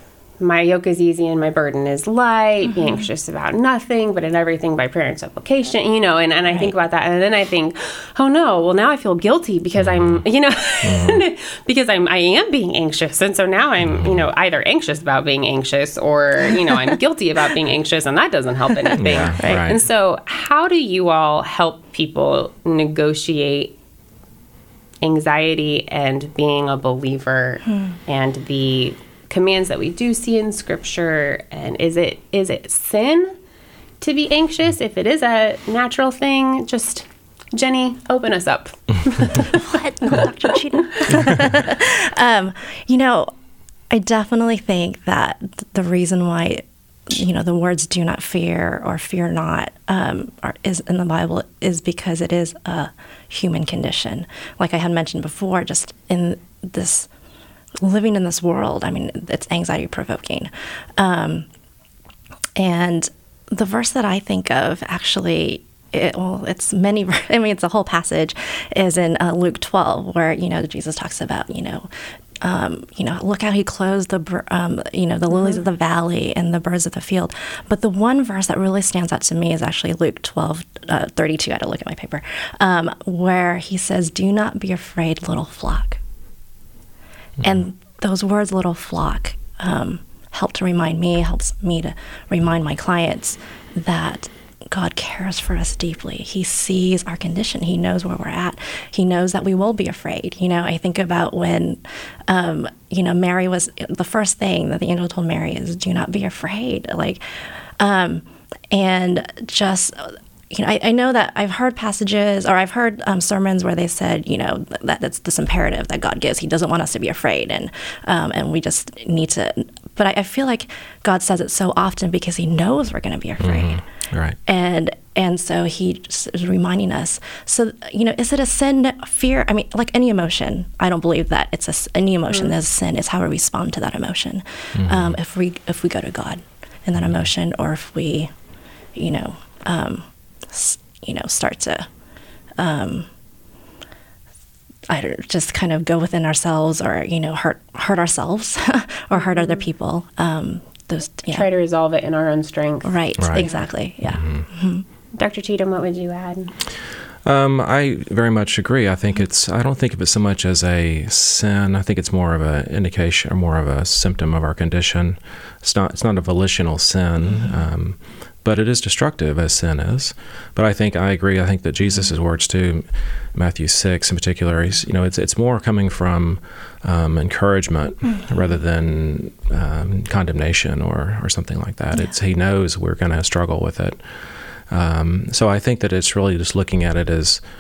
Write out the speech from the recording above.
my yoke is easy and my burden is light. Be Mm-hmm. anxious about nothing, but in everything by prayer and supplication. You know, and, and I think about that, and then I think, oh no, well now I feel guilty because I'm, Mm-hmm. you know, because I'm I am being anxious, and so now I'm, you know, either anxious about being anxious or you know I'm guilty about being anxious, and that doesn't help anything. Yeah, right. And so, how do you all help people negotiate? anxiety and being a believer and the commands that we do see in scripture and is it is it sin to be anxious if it is a natural thing just jenny open us up what? No, Dr. Cheatham. um, you know, I definitely think that the reason why, you know, the words "do not fear" or "fear not" um, are, is in the Bible is because it is a human condition. Like I had mentioned before, just in this living in this world, I mean, it's anxiety provoking. Um, and the verse that I think of actually, it, well, it's many, I mean, it's a whole passage, is in uh, Luke 12, where, you know, Jesus talks about, you know, um, you know, look how he clothes the, um, you know, the lilies of the valley and the birds of the field. But the one verse that really stands out to me is actually Luke 12, uh, 32. I had to look at my paper, um, where he says, Do not be afraid, little flock. And those words, little flock, um, help to remind me, helps me to remind my clients that God cares for us deeply. He sees our condition. He knows where we're at. He knows that we will be afraid. You know, I think about when, um, you know, Mary was the first thing that the angel told Mary is, "Do not be afraid." Like, um, and just you know, I, I know that I've heard passages or I've heard um, sermons where they said, you know, that that's this imperative that God gives. He doesn't want us to be afraid, and um, and we just need to. But I, I feel like God says it so often because He knows we're going to be afraid, Right. and and so He is reminding us. So you know, is it a sin? Fear? I mean, like any emotion, I don't believe that it's a, any emotion that's a sin. It's how we respond to that emotion. Um, if we if we go to God in that emotion, or if we, you know. Um, s- you know, start to, um, I don't just kind of go within ourselves, or you know, hurt hurt ourselves, or hurt other people. Um, those, yeah, try to resolve it in our own strength right, Right. exactly, yeah. dr cheatham what would you add Um, I very much agree. I think it's. I don't think of it so much as a sin. I think it's more of an indication or more of a symptom of our condition. It's not. It's not a volitional sin, um, but it is destructive as sin is. But I think I agree. I think that Jesus' words too, Matthew six in particular. He's. You know, it's it's more coming from um, encouragement rather than um, condemnation or or something like that. It's he knows we're going to struggle with it. Um, so I think that it's really just looking at it as